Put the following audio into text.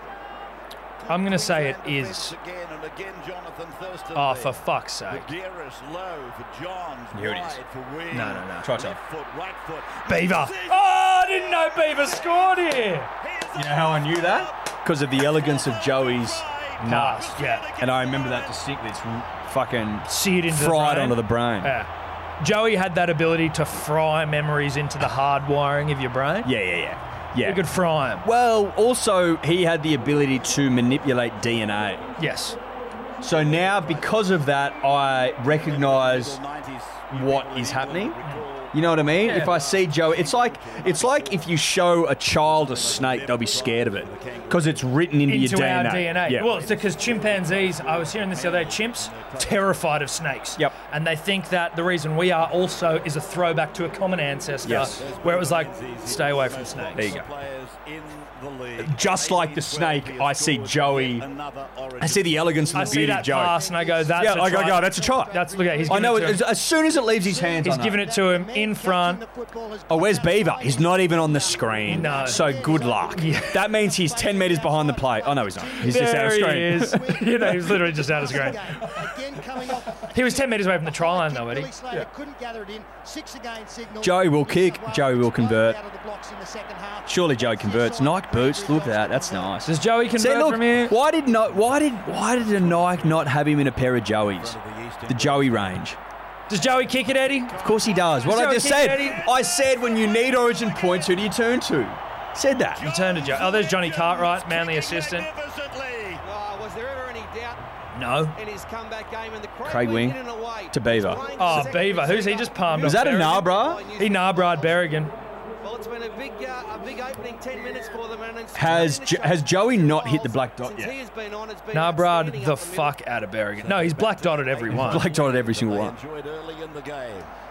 I'm going to say it is. Again and again, Jonathan Thurston. Oh, for fuck's sake. Dearest low for Johns. Here it is. wide For Wing. No, no, no. Try to. Left foot, right foot. Beaver. Oh, I didn't know Beaver scored here. You know how I knew that? Because of the elegance of Joey's Nice, nuts. yeah. And I remember that distinctly. It's fucking See it into fried the brain. onto the brain. Yeah. Joey had that ability to fry memories into the hard wiring of your brain. Yeah, yeah, yeah. Yeah. You could fry them. well, also he had the ability to manipulate DNA. Yes. So now, because of that, I recognise what is happening. You know what I mean? If I see Joe, it's like it's like if you show a child a snake, they'll be scared of it because it's written into, into your our DNA. DNA. Yeah. Well, it's because chimpanzees, I was hearing this the other day, chimps terrified of snakes. Yep. And they think that the reason we are also is a throwback to a common ancestor Yes. where it was like, stay away from snakes. There you go. go. Just like the snake, I see Joey. I see the elegance and I the see beauty that of Joey. pass and I go, that's yeah, a I go, try. go, that's a try. That's look at he's I giving know it to it, as, him. as soon as it leaves his hands, He's I know. giving it to him in front. Oh, where's Beaver? He's not even on the screen. No. So good luck. That means he's 10 metres behind the play. Oh, no, he's not. He's just out of There screen. he is. you know, he's literally just out of screen. He was 10 metres away from the try line, though, wasn't he? Slater couldn't gather it in. Six again signal. Joey will kick. Joey will convert. Out of the blocks in the second half. Surely Joey converts. Nike boots. Look at that. That's nice. Does Joey convert See, look, from here? why did not? Why did why did a Nike not have him in a pair of Joeys? The Joey range. Does Joey kick it, Eddie? Of course he does. What Is I that just okay, said. Eddie? I said when you need Origin points, who do you turn to? Said that. You turn to Joe. Oh, there's Johnny Cartwright, Manly assistant. Oh, was there ever any doubt No. in his comeback game? And the Craig, Craig went Wing in and away. to Beaver. Oh, Beaver. Who's he just palmed Was off that a Berrigan. Nabra? He Narbrad Berrigan. Well, it's been a big, uh, a big opening 10 minutes for them. And it's- Has Jo- has Joey not hit the black dot Since yet? he has been on, it's been Narbrad outstanding the up middle. fuck out of Berrigan. No, he's black dotted every one. Black dot at every single They one. enjoyed early in the game.